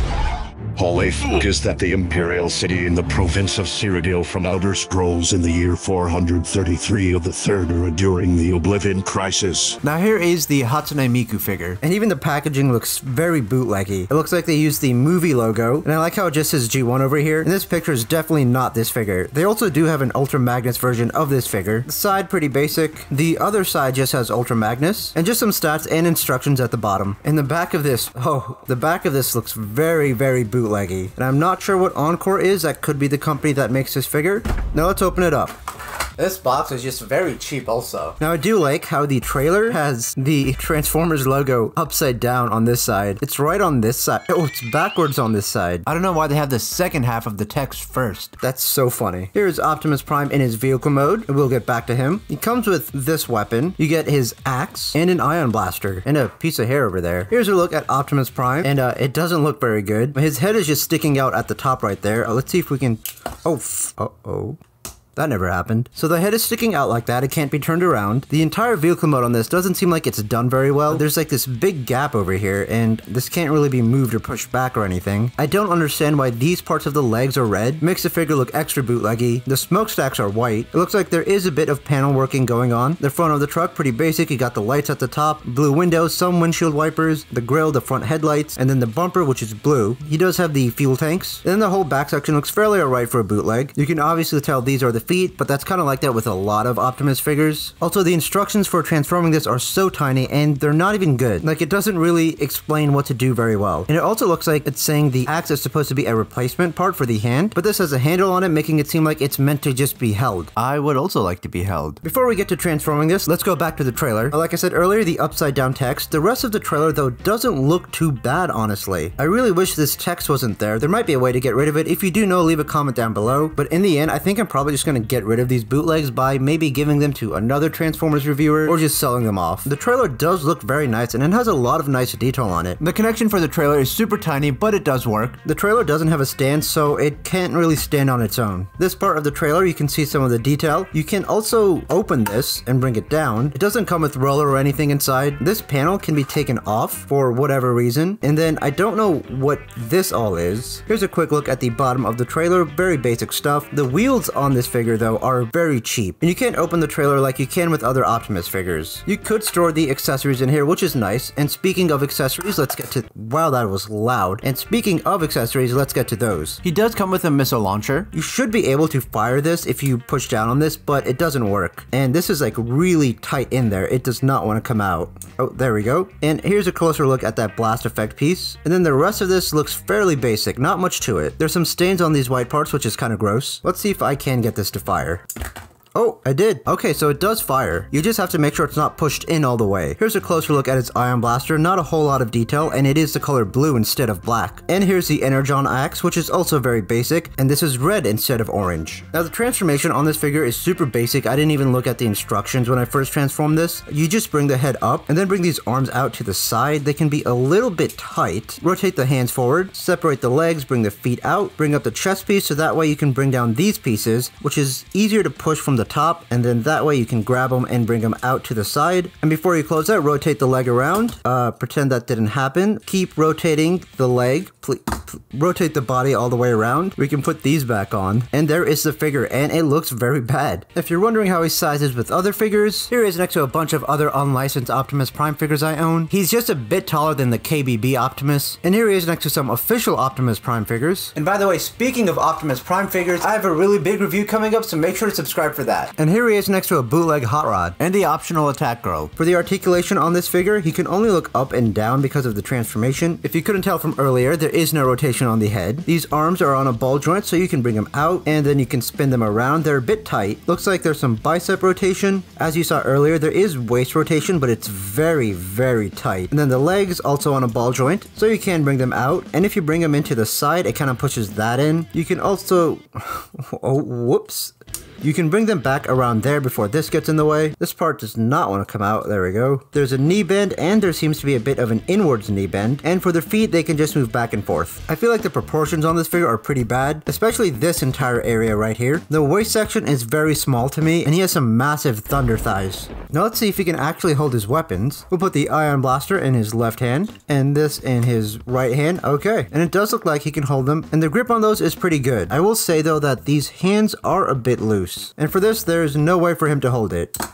Fuck is that the Imperial City in the province of Cyrodiil from Elder Scrolls in the year 433 of the Third era during the Oblivion Crisis. Now here is the Hatsune Miku figure. And even the packaging looks very bootleggy. It looks like they used the movie logo, and I like how it just says G1 over here. And this picture is definitely not this figure. They also do have an Ultra Magnus version of this figure. The side pretty basic. The other side just has Ultra Magnus, and just some stats and instructions at the bottom. And the back of this, oh, the back of this looks very, very bootleggy. And I'm not sure what Encore is. That could be the company that makes this figure. Now let's open it up. This box is just very cheap also. Now I do like how the trailer has the Transformers logo upside down on this side. It's right on this side. Oh, it's backwards on this side. I don't know why they have the second half of the text first. That's so funny. Here's Optimus Prime in his vehicle mode. We'll get back to him. He comes with this weapon. You get his axe and an ion blaster and a piece of hair over there. Here's a look at Optimus Prime and uh, it doesn't look very good. His head is just sticking out at the top right there. Uh, let's see if we can... Oh, uh-oh. That never happened. So the head is sticking out like that, it can't be turned around. The entire vehicle mode on this doesn't seem like it's done very well. There's like this big gap over here, and this can't really be moved or pushed back or anything. I don't understand why these parts of the legs are red. Makes the figure look extra bootleggy. The smokestacks are white. It looks like there is a bit of panel working going on. The front of the truck, pretty basic. You got the lights at the top, blue windows, some windshield wipers, the grille, the front headlights, and then the bumper, which is blue. He does have the fuel tanks. And then the whole back section looks fairly alright for a bootleg. You can obviously tell these are the feet, but that's kind of like that with a lot of Optimus figures. Also, the instructions for transforming this are so tiny and they're not even good. Like, it doesn't really explain what to do very well. And it also looks like it's saying the axe is supposed to be a replacement part for the hand, but this has a handle on it, making it seem like it's meant to just be held. I would also like to be held. Before we get to transforming this, let's go back to the trailer. Like I said earlier, the upside down text. The rest of the trailer, though, doesn't look too bad, honestly. I really wish this text wasn't there. There might be a way to get rid of it. If you do know, leave a comment down below. But in the end, I think I'm probably just going to get rid of these bootlegs by maybe giving them to another Transformers reviewer or just selling them off. The trailer does look very nice and it has a lot of nice detail on it. The connection for the trailer is super tiny, but it does work. The trailer doesn't have a stand, so it can't really stand on its own. This part of the trailer, you can see some of the detail. You can also open this and bring it down. It doesn't come with roller or anything inside. This panel can be taken off for whatever reason. And then I don't know what this all is. Here's a quick look at the bottom of the trailer. Very basic stuff. The wheels on this figure though are very cheap. And you can't open the trailer like you can with other Optimus figures. You could store the accessories in here, which is nice. And speaking of accessories, let's get to... Wow, that was loud. And speaking of accessories, let's get to those. He does come with a missile launcher. You should be able to fire this if you push down on this, but it doesn't work. And this is like really tight in there. It does not want to come out. Oh, there we go. And here's a closer look at that blast effect piece. And then the rest of this looks fairly basic, not much to it. There's some stains on these white parts, which is kind of gross. Let's see if I can get this to fire. Oh, I did. Okay, so it does fire. You just have to make sure it's not pushed in all the way. Here's a closer look at its ion blaster. Not a whole lot of detail, and it is the color blue instead of black. And here's the Energon axe, which is also very basic, and this is red instead of orange. Now, the transformation on this figure is super basic. I didn't even look at the instructions when I first transformed this. You just bring the head up, and then bring these arms out to the side. They can be a little bit tight. Rotate the hands forward, separate the legs, bring the feet out, bring up the chest piece, so that way you can bring down these pieces, which is easier to push from the top, and then that way you can grab them and bring them out to the side. And before you close that, rotate the leg around. Uh, pretend that didn't happen. Keep rotating the leg. Please, rotate the body all the way around. We can put these back on. And there is the figure, and it looks very bad. If you're wondering how he sizes with other figures, here he is next to a bunch of other unlicensed Optimus Prime figures I own. He's just a bit taller than the KBB Optimus. And here he is next to some official Optimus Prime figures. And by the way, speaking of Optimus Prime figures, I have a really big review coming up, so make sure to subscribe for that. And here he is next to a bootleg Hot Rod. And the optional attack girl. For the articulation on this figure, he can only look up and down because of the transformation. If you couldn't tell from earlier, there is no rotation on the head. These arms are on a ball joint, so you can bring them out, and then you can spin them around. They're a bit tight. Looks like there's some bicep rotation. As you saw earlier, there is waist rotation, but it's very, very tight. And then the legs also on a ball joint, so you can bring them out. And if you bring them into the side, it kind of pushes that in. You can also... oh, whoops. You can bring them back around there before this gets in the way. This part does not want to come out. There we go. There's a knee bend and there seems to be a bit of an inwards knee bend. And for their feet, they can just move back and forth. I feel like the proportions on this figure are pretty bad, especially this entire area right here. The waist section is very small to me and he has some massive thunder thighs. Now let's see if he can actually hold his weapons. We'll put the ion blaster in his left hand and this in his right hand. Okay. And it does look like he can hold them and the grip on those is pretty good. I will say though that these hands are a bit loose. And for this, there is no way for him to hold it.